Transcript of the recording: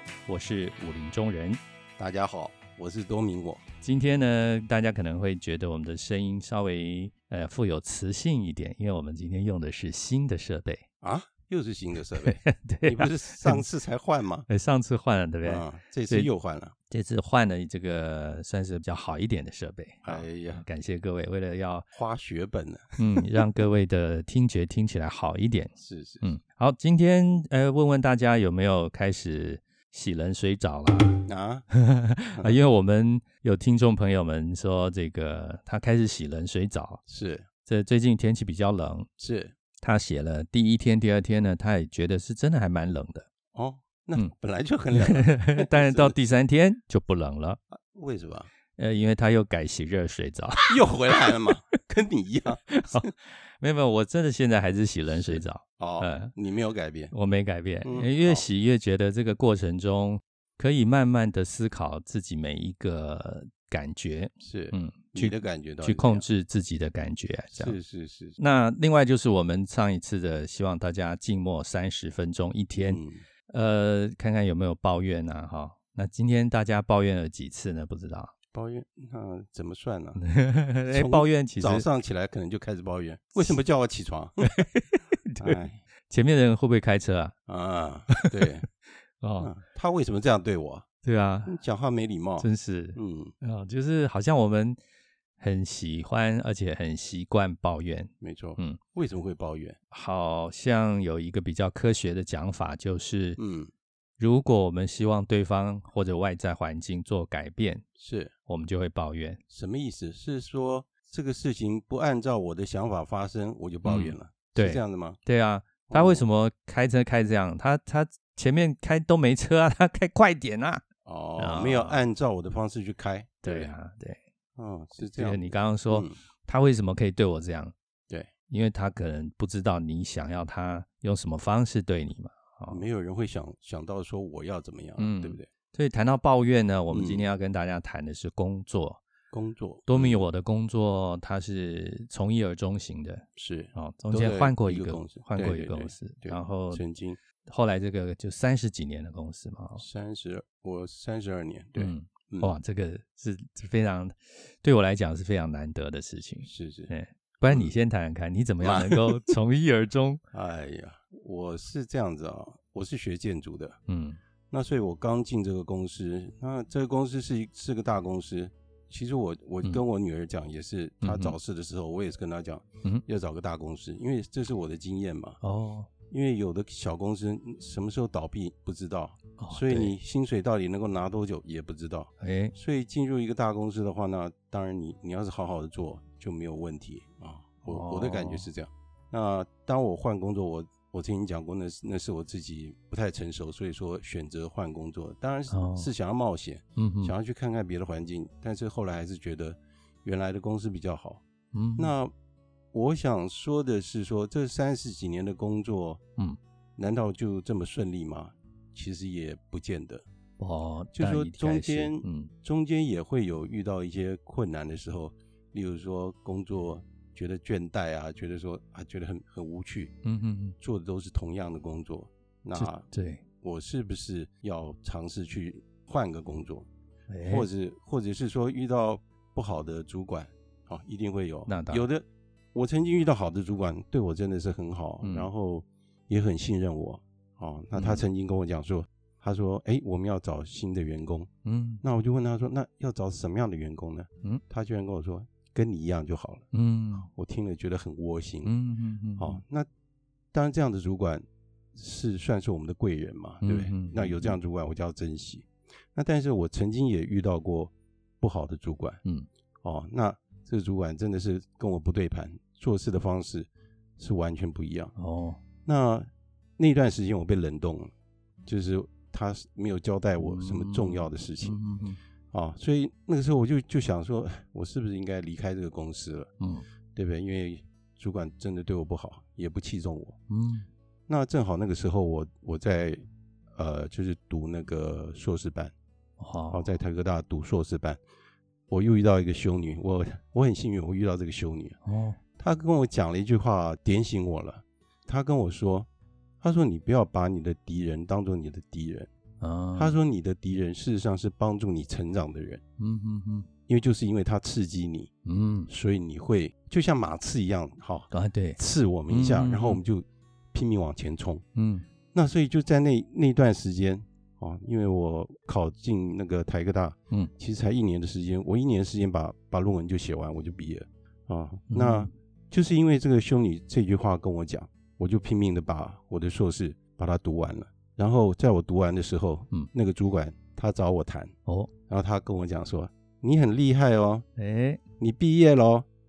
我是武林中人。大家好，我是多明我。今天呢，大家可能会觉得我们的声音稍微呃富有磁性一点，因为我们今天用的是新的设备。 啊，又是新的设备，对啊你不是上次才换吗？呃，上次换了， 对不对？啊，这所次以又换了。这次换了这个算是比较好一点的设备。啊哎呀，感谢各位，为了要花血本呢，嗯让各位的听觉听起来好一点，是是，嗯，好，今天呃问问大家有没有开始洗冷水澡啦？啊， 啊，因为我们有听众朋友们说，这个他开始洗冷水澡。是这最近天气比较冷，是他写了第一天、第二天呢，他也觉得是真的还蛮冷 的。哦，那嗯本来就很凉 了，当然到第三天就不冷了，为什么呃，因为他又改洗热水澡。 又回来了嘛？跟你一样没有，没有，我真的现在还是洗冷水澡，哦嗯，你没有改变，我没改变。嗯越好洗越觉得这个过程中可以慢慢的思考自己每一个感觉，是嗯，你去的感觉到去是这控样，制自己的感觉，啊这样是是是，是那另外就是我们上一次的，希望大家静默三十分钟一天，嗯，呃，看看有没有抱怨啊，哈。那今天大家抱怨了几次呢？不知道。 抱怨那怎么算呢？哎，从抱怨 其实早上起来可能就开始抱怨，为什么叫我 起床？哎前面的人会不会开车啊？啊，对，哦，啊他为什么这样对我？对啊，你讲话没礼貌。真是嗯，啊，就是好像我们很喜欢，而且很习惯抱怨。没错。嗯，为什么会抱怨？好像有一个比较科学的讲法，就是嗯，如果我们希望对方或者外在环境做改变，是我们就会抱怨。什么意思？是说这个事情不按照我的想法发生，我就抱怨了，嗯对，是这样的吗？对啊，他为什么？么开车开这样？他他前面开都没车啊，他开快点啊！哦啊，没有按照我的方式去开。对不啊，对，对，哦，是这这个样。你刚刚说、嗯他为什么可以对我这样？对，因为他可能不知道你想要他用什么方式对你嘛。哦没有人会想想到说我要怎么样，嗯对不对？所以谈到抱怨呢，我们嗯嗯今天要跟大家谈的是工作。工作多米，我的工作它是从一而终型的是哦，中都间在换过一个个公司换对过一对个公对司，对然后曾经后来这个就三十几年的公司嘛，哦三十，我三十二年，对，嗯嗯哇，，这个是是非常对我来讲是非常难得的事情。是是，对，不然你嗯先谈谈看，你怎么样能够 从一而终？哎呀，我是这样子啊、我是学建筑的，嗯那所以我刚进这个公司，那这个公司是一是个大公司。其实我我嗯跟我女儿讲，也是她嗯哼找事的时候，我也是跟她讲嗯哼，要找个大公司，因为这是我的经验嘛。哦因为有的小公司嗯什么时候倒闭不知道，哦，所以对你薪水到底能够拿多久也不知道。哎所以进入一个大公司的话，那当然你你要是好好的做就没有问题啊。我、我的哦感觉是这样。那当我换工作，我我听你讲过那，是那是我自己不太成熟，所以说选择换工作，当然是,、哦是想要冒险，嗯哼想要去看看别的环境，但是后来还是觉得原来的公司比较好。嗯那我想说的是说这三十几年的工作，嗯，难道就这么顺利吗？其实也不见得。哦，就但说一开中始间嗯中间也会有遇到一些困难的时候，例如说工作觉得倦怠啊，觉得说啊觉得很很无趣，嗯嗯做的都是同样的工作，嗯，那这对，我是不是要尝试去换个工作，哎或者或者是说遇到不好的主管，啊，一定会有，那当然有的我曾经遇到好的主管，对我真的是很好，嗯然后也很信任我，哦，那他嗯曾经跟我讲说，他说，哎，我们要找新的员工。嗯那我就问他说：“那要找什么样的员工呢？”嗯嗯，他居然跟我说：“跟你一样就好了。嗯”我听了觉得很窝心。嗯，嗯嗯嗯，哦，那当然这样的主管是算是我们的贵人嘛，对不对？嗯嗯那有这样的主管，我就要珍惜。那但是我曾经也遇到过不好的主管，嗯，哦，那这个主管真的是跟我不对盘，做事的方式是完全不一样。哦，那那段时间我被冷冻了，就是他没有交代我什么重要的事情。嗯嗯啊，所以那个时候我就就想说，我是不是应该离开这个公司了，嗯对不对？因为主管真的对我不好，也不器重我。嗯那正好那个时候我我在呃，就是读那个硕士班，好，哦，在台科大读硕士班，我又遇到一个修女，我我很幸运，我遇到这个修女，哦她跟我讲了一句话，点醒我了。他跟我说，他说你不要把你的敌人当做你的敌人，啊，他说你的敌人事实上是帮助你成长的人，嗯嗯嗯因为就是因为他刺激你，嗯，所以你会就像马刺一样，好啊对，刺我们一下，嗯然后我们就拼命往前冲。嗯那所以就在那那段时间啊，因为我考进那个台科大，嗯，其实才一年的时间，我一年的时间把把论文就写完，我就毕业了啊。嗯那就是因为这个修女这句话跟我讲，我就拼命的把我的硕士把它读完了。然后在我读完的时候，嗯那个主管他找我谈，哦，然后他跟我讲说：“你很厉害哦，哎，你毕业哦喽。”